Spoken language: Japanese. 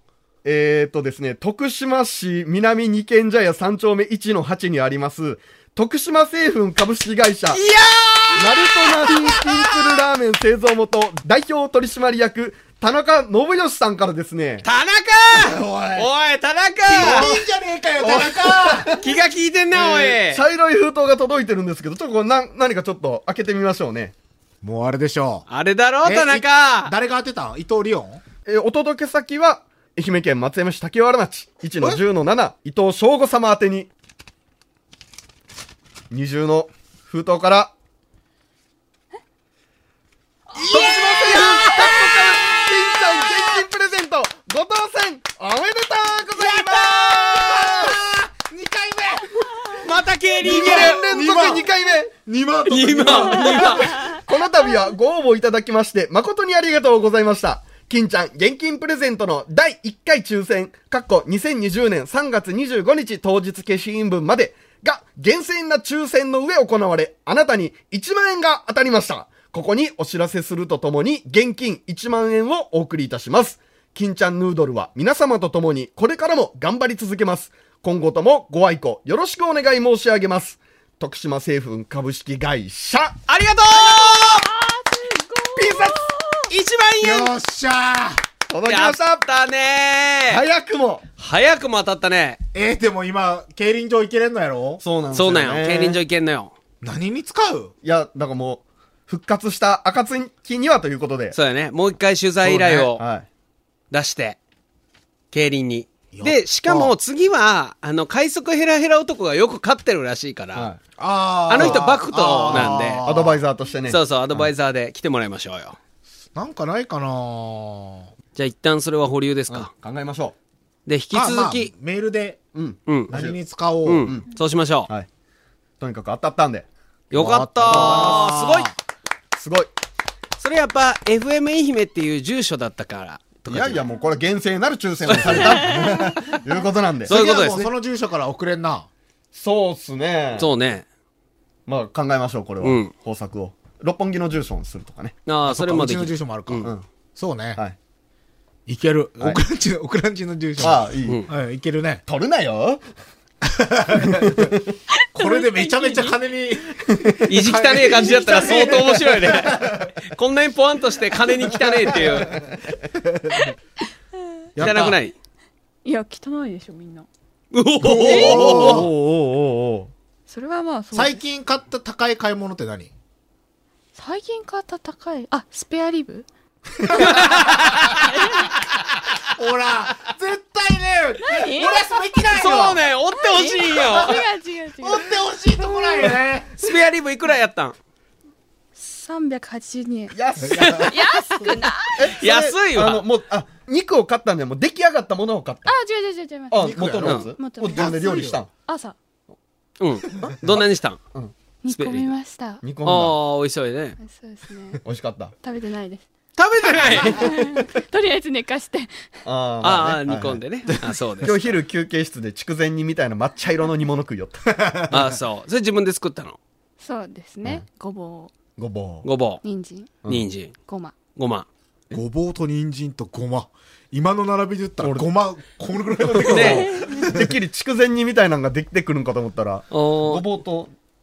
えー、っとですね、徳島市南二軒茶屋三丁目1の8にあります、徳島製粉株式会社、いやナルトナフィンシンプルラーメン製造元、代表取締役、田中信義さんからですね、田中おい、田中いいじゃねえかよ、田中気が利いてんな、おいえー茶色い封筒が届いてるんですけど、ちょっとこれな、何かちょっと開けてみましょうね。 もうあれでしょう。あれだろ、え田中誰が当てたん伊藤リオンえーお届け先は、愛媛県松山市竹原町、1の10の7、伊藤翔吾様宛てに、二重の封筒から、徳島製粉カップから、金ちゃん現金プレゼント、ご当選、おめでとうございます二回また競輪い2年連続2回目目二万とける今、今この度はご応募いただきまして、誠にありがとうございました。金ちゃん現金プレゼントの第1回抽選、かっこ2020年3月25日当日消印分までが厳正な抽選の上行われ、あなたに1万円が当たりました。ここにお知らせするとともに現金1万円をお送りいたします。金ちゃんヌードルは皆様と共にこれからも頑張り続けます。今後ともご愛顧よろしくお願い申し上げます。徳島製粉株式会社、ありがとうピンサツ1万円よっしゃー届きやまっしたたねー早くも早くも当たったね。えー、でも今、競輪場行けれんのやろそうなんそうなんよ。競輪場行いけんのよ。何に使うや、だからもう、復活した暁にはということで。そうやね。もう一回取材依頼をはい。出して、競輪に。やで、しかも次は、あの、快速ヘラヘラ男がよく勝ってるらしいから、はあーあの人バクトなんでい。あーアドバイザーとしてね。そうそう、アドバイザーで来てもらいましょうよ。なんかないかなぁじゃあ一旦それは保留ですうんか。考えましょで、引きまあま続あき、メールでう。うん。うん、何に使おう。うん、そうしましょう。はい。とにかく当たったんで。よかったーすごいすごい。それやっぱ、FM 愛媛っていう住所だったから、といかじゃやないや、もうこれ厳正なる抽選を さ れたということなんで。そういうこと次ですねはもその住所から送れんな。そうっすね。そうね。まあ考えましょう、これは。うん方策を。六本木の住所にするとかね。ああ、それもうでちきのる住。所もあるか。うん。そうね。はい。いける。オはいクランチの、オクランチの住所。ああ、いい。うん、いけるね。取るなよこれでめちゃめちゃ金に、意地汚ねえ感じだったら相当面 白いね。こんなにポワンとして金に汚ねえっていう。や汚ったくない。いや、汚いでしょ、みんな。うおおおおおおそれはまあ、そう。最近買った高い買い物って何最近買った高い。あ、スペアリブほら、絶対ね、何違う漏らすべきなんよ。そう。ね、追ってほしいよ。違う違 追っう。てほしいとこなんよね。スペアリブいくらやったん382円。安い安くない安いあの、わ。もう、あ、肉を買ったんで、もう出来上がったものを買っあた。、違う違う違う違う。あ、肉や元ろのやつうん元のもう自分で料理したん。朝、うん。どんなにしたんあ煮スペア込リブみました。煮込あんだ。ー、美味しそうやね。そうですね。美味しかった。食べてないです。 食べてないとりあえず寝かして。あーまああ、ね煮込んではいね。 あそうで今す。日昼休憩室で筑前煮みたいな抹茶色の煮物食いよった。 あそう。それ自分で作ったの。そうですね。ごぼごぼう。ごぼう、人参、う、人参、ごま。ごま。ごぼうと人参とごま。今の並びで言ったらごま、このぐらいのでかねてっきり筑前煮みたいなのができてくるんかと思ったら、おごーぼうと